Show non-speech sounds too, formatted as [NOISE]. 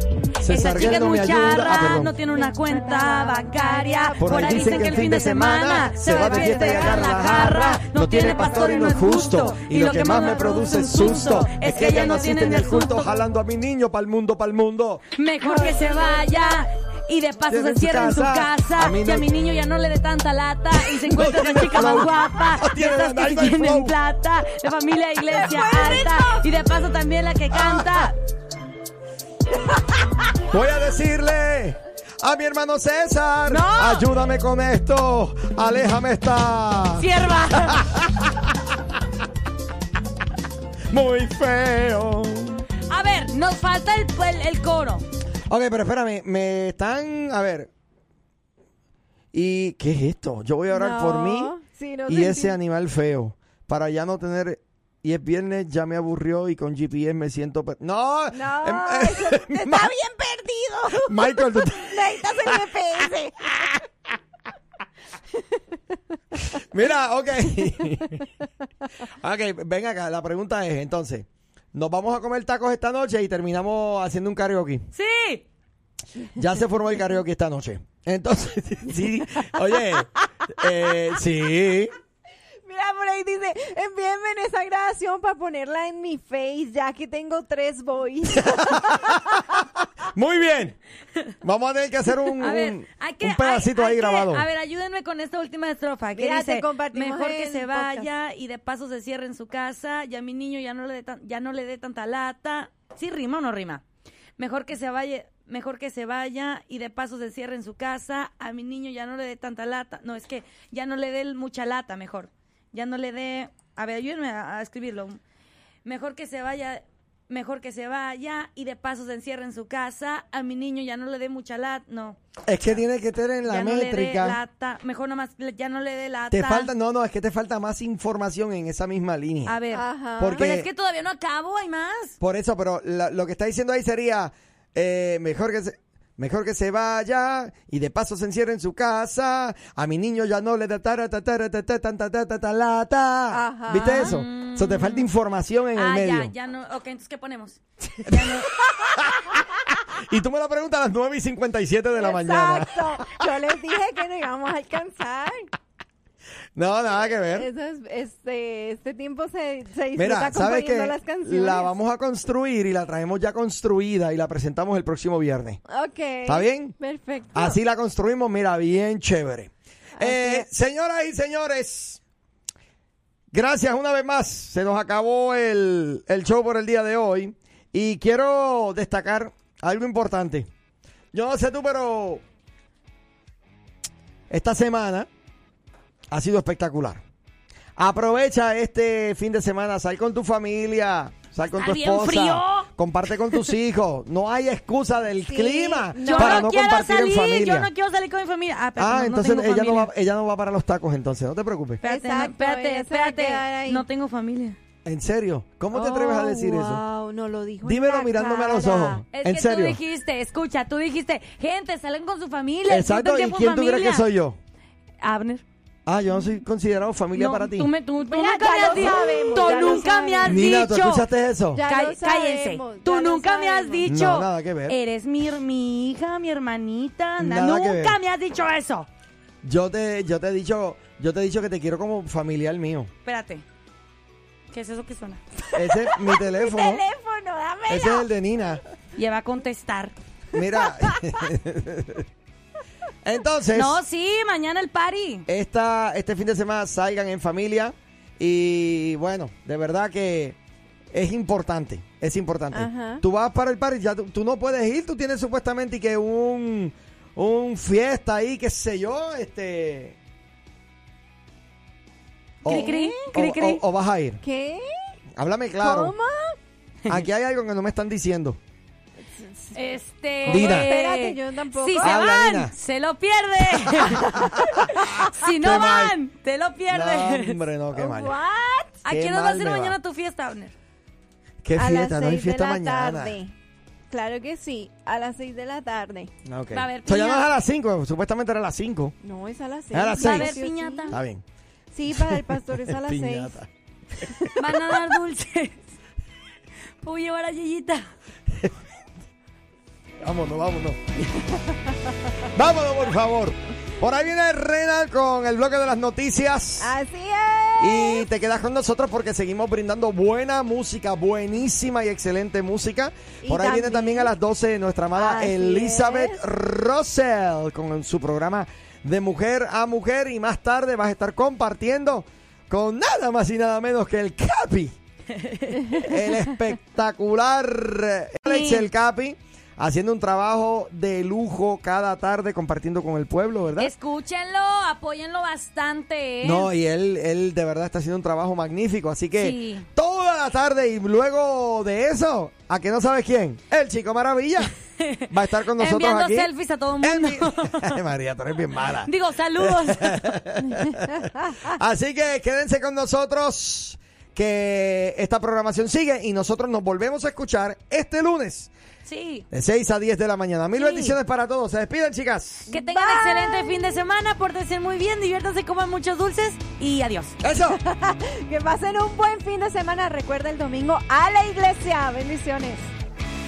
Esa César chica es Guerrero me muy ayuda. Ah, charra, perdón. no tiene una cuenta bancaria. Por ahí dicen que el fin de semana se va de fiesta y agarra la jarra. No tiene pastor y no es justo. Y lo que más me produce es susto es que ella no tiene ni el culto. Jalando a mi niño pa'l mundo, pa'l mundo. Mejor que se vaya y de paso Tiene se cierra en su casa. A mí Que no- a mi niño ya no le dé tanta lata y se encuentra una chica más flow. guapa. No de tiene estas nada, que no hay tienen flow. plata, de familia iglesia alta y de paso también la que canta. Voy a decirle a mi hermano César, No. ayúdame con esto, aléjame esta. Sierva, Muy feo. a ver, nos falta el, el- el coro. Ok, pero espérame, me están, a ver. ¿Y qué es esto? Yo voy a orar No, por mí sí, no y sentí- ese animal feo para ya no tener y es viernes, ya me aburrió y con GPS me siento... per- No, No, Em, eso- eh, [LAUGHS] está bien Ma- perdido. Michael, tú te- Necesitas [LAUGHS] el GPS. Mira, ok. [LAUGHS] ok, ven acá. La pregunta es, entonces, nos vamos a comer tacos esta noche y terminamos haciendo un karaoke. Sí. Ya se formó el karaoke esta noche. Entonces, [LAUGHS] sí, oye, eh, sí. Mira, por ahí dice, envíenme en esa grabación para ponerla en mi face, ya que tengo tres boys. Muy bien. Vamos a tener que hacer un, A ver, un- hay que, un pedacito hay- ahí hay que- grabado. A ver, ayúdenme con esta última estrofa. Que Mira, te dice, compartimos mejor que el se vaya y de paso se cierre en su casa. Y a mi niño ya no le dé tan- ya no le dé tanta lata. ¿Sí rima o no rima? Mejor que se vaya, mejor que se vaya y de paso se cierre en su casa. A mi niño ya no le dé tanta lata. No, es que ya no le dé mucha lata, mejor. Ya no le dé. A ver, ayúdenme a, a escribirlo. Mejor que se vaya, mejor que se vaya y de paso se encierre en su casa. A mi niño ya no le dé mucha lata. No es que tiene que tener en la ya No le dé métrica. lata. Mejor nomás, le- ya no le dé lata. te falta, no, no, es que te falta más información en esa misma línea. A ver. Ajá. Porque- Pero es que todavía no acabo, hay más. Por eso, pero la- lo que está diciendo ahí sería eh, mejor que se, mejor que se vaya y de paso se encierre en su casa. A mi niño ya no le da tara, ta, tara, ta, ta, tan, ta, ta, ta, ta, la, ta. Ajá. ¿Viste eso? Eso te falta información en el ah, medio. ya, ya no. Ok, entonces, ¿qué ponemos? Ya no- Y tú me lo preguntas a las 9 y 57 [LAUGHS] de la mañana. [LAUGHS] Exacto. Yo les dije que no íbamos a alcanzar. No, nada que ver. Eso es- este, este tiempo se, se disfruta Mira, ¿sabes acompañando qué? las canciones. La vamos a construir y la traemos ya construida y la presentamos el próximo viernes. Ok. ¿Está bien? Perfecto. Así la construimos, mira, bien chévere. Eh, es. señoras y señores, gracias una vez más. Se nos acabó el, el show por el día de hoy. Y quiero destacar algo importante. Yo no sé tú, pero esta semana ha sido espectacular. Aprovecha este fin de semana, sal con tu familia, sal con Está tu bien esposa, frío. comparte con tus hijos. No hay excusa del Sí, clima no. yo para no, no, quiero compartir salir, en familia. yo no quiero salir con mi familia. Ah, pero ah, no, entonces no tengo ella, no familia. va, ella no va para los tacos, entonces, no te preocupes. Espérate, no, Exacto, espérate, ella se va a espérate. quedar ahí. No tengo familia. En serio, ¿cómo te Oh, atreves a decir eso? Oh, Wow, no lo dijo. en Dímelo la mirándome a los cara. ojos. Es en que serio. tú dijiste, escucha, tú dijiste, gente, salen con su familia. Exacto, disfruten ¿y tiempo en quién tú crees familia. que soy yo? Abner. Ah, yo no soy considerado familia No, para ti. Tú, me, tú, tú Mira, nunca ya me has lo dicho. sabemos, Tú ya lo nunca me has Nina, ¿tú dicho. escuchaste eso? Ya Cá- lo cállense. sabemos, ya Tú lo nunca me has sabemos. dicho. No, nada que ver. Eres mi, mi hija, mi hermanita. na- Nada que nunca ver. me has dicho eso. Yo te, yo te he dicho, yo te he dicho que te quiero como familiar mío. Espérate. ¿Qué es eso que suena? Ese es [LAUGHS] mi teléfono. Teléfono, dame. Ese es el de Nina. Ya va a contestar. Mira. [LAUGHS] [LAUGHS] Entonces, No, sí, mañana el party. esta, este fin de semana salgan en familia. Y bueno, de verdad que es importante. Es importante. Ajá. Tú vas para el party, ya tú, tú no puedes ir, tú tienes supuestamente que un, un fiesta ahí, qué sé yo, este. O- Cri, cri, o- cri, cri. o- o vas a ir. ¿Qué? Háblame claro. ¿Cómo? Aquí hay algo que no me están diciendo. Este. Dina. Espérate, yo tampoco. Si se Habla, van, Dina. se lo pierde. [LAUGHS] si no Qué mal. van, te lo [LAUGHS] pierdes. No, hombre, no, qué mal. What? ¿A qué quién nos mal vas a ir me va. mañana a tu fiesta, Abner? Qué a las fiesta, no hay seis fiesta de la mañana. tarde. Claro que sí, a las 6 de la tarde. Ok. Va a haber O sea, ya no es piña. a las 5, supuestamente era a las 5. No, es a las 6. a las Va a seis. haber piñata. Está bien. Sí, para el pastor es a las 6. Piñata. Van a dar dulces. [LAUGHS] Puedo llevar a Yeyita. Vámonos, vámonos. vámonos, por favor. Por ahí viene Rena con el bloque de las noticias. Así es. Y te quedas con nosotros porque seguimos brindando buena música, buenísima y excelente música. Y Por ahí viene también- también a las 12 nuestra amada Así Elizabeth es. Russell con su programa de mujer a mujer. Y más tarde vas a estar compartiendo con nada más y nada menos que el [LAUGHS] Capi. el espectacular Alex el Capi. Haciendo un trabajo de lujo cada tarde compartiendo con el pueblo, ¿verdad? Escúchenlo, apóyenlo bastante. ¿eh? No, y él, él de verdad está haciendo un trabajo magnífico. Así que Sí. toda la tarde y luego de eso, ¿a que no sabes quién? El Chico [LAUGHS] Maravilla va a estar con nosotros Enviando aquí. selfies a todo el mundo. Envi- [LAUGHS] Ay, María, tú eres bien mala. [LAUGHS] Digo, saludos. [LAUGHS] Así que quédense con nosotros que esta programación sigue y nosotros nos volvemos a escuchar este lunes Sí. de 6 a 10 de la mañana. Mil Sí. bendiciones para todos. Se despiden, chicas. Que tengan excelente fin de semana, pórtense muy bien, diviértanse, coman muchos dulces y adiós. Eso. Que pasen un buen fin de semana. Recuerda el domingo a la iglesia. Bendiciones. [LAUGHS]